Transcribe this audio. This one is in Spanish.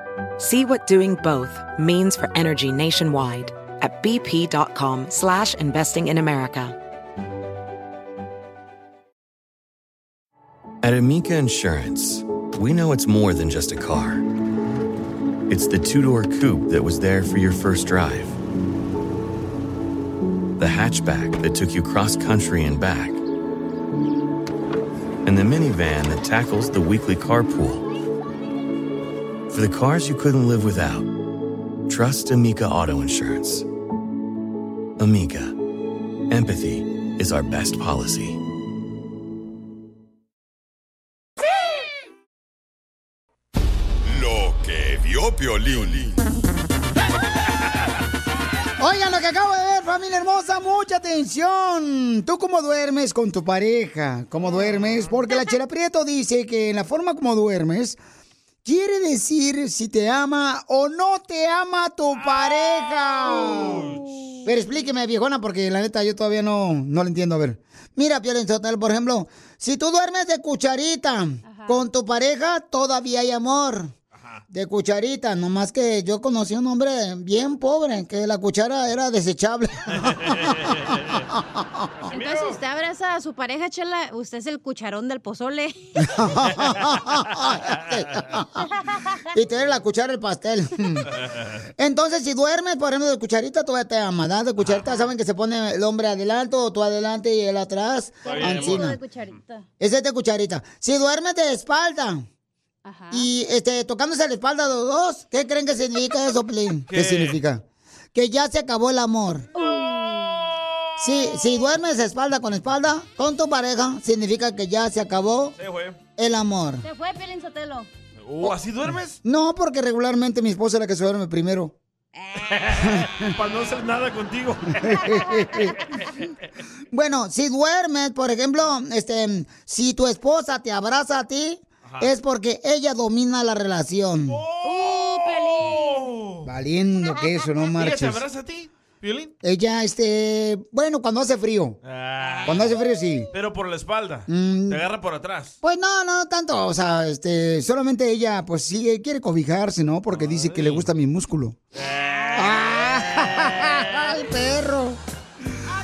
See what doing both means for energy nationwide at bp.com slash investing in America. At Amica Insurance, we know it's more than just a car. It's the two door coupe that was there for your first drive, the hatchback that took you cross country and back, and the minivan that tackles the weekly carpool. For the cars you couldn't live without, trust Amica Auto Insurance. Amica, empathy is our best policy. Lo que vio Piolín. Oigan lo que acabo de ver, familia hermosa, mucha atención. ¿Tú cómo duermes con tu pareja? ¿Cómo duermes? Porque la Chela Prieto dice que en la forma como duermes quiere decir si te ama o no te ama tu pareja. Pero explíqueme, viejona, porque la neta yo todavía no, no lo entiendo. A ver, mira, Piolín Sotelo, por ejemplo, si tú duermes de cucharita con tu pareja, todavía hay amor. De cucharita, nomás que yo conocí un hombre bien pobre, que la cuchara era desechable. Entonces usted abraza a su pareja, Chela, usted es el cucharón del pozole. y te la cuchara el pastel. Entonces, si duermes, por ejemplo, de cucharita, todavía te ama, ¿verdad? De cucharita saben que se pone el hombre adelante o tú adelante y él atrás. Ancina. de cucharita. Ese es de cucharita. Si duermes de espalda. Y este, tocándose la espalda de los dos, ¿qué creen que significa eso, Plin? ¿Qué? significa? Que ya se acabó el amor. Oh. Sí, si duermes espalda con espalda con tu pareja, significa que ya se acabó Sí, güey. el amor. Se fue Piolín Sotelo. Oh, ¿Así duermes? No, porque regularmente mi esposa es la que se duerme primero. Para no hacer nada contigo. Bueno, si duermes, por ejemplo, este, si tu esposa te abraza a ti, Ajá. es porque ella domina la relación. Oh. ¡Oh, Valiendo que eso, no ¿Ella te marches. abraza a ti, Piolín? Ella, este, bueno, cuando hace frío. Ah. Cuando hace frío, sí. Pero por la espalda. Mm. Te agarra por atrás. Pues no, no tanto, o sea, este, solamente ella, pues sí, quiere cobijarse, ¿no? Porque dice que le gusta mi músculo. Ah, ¡Ay, perro!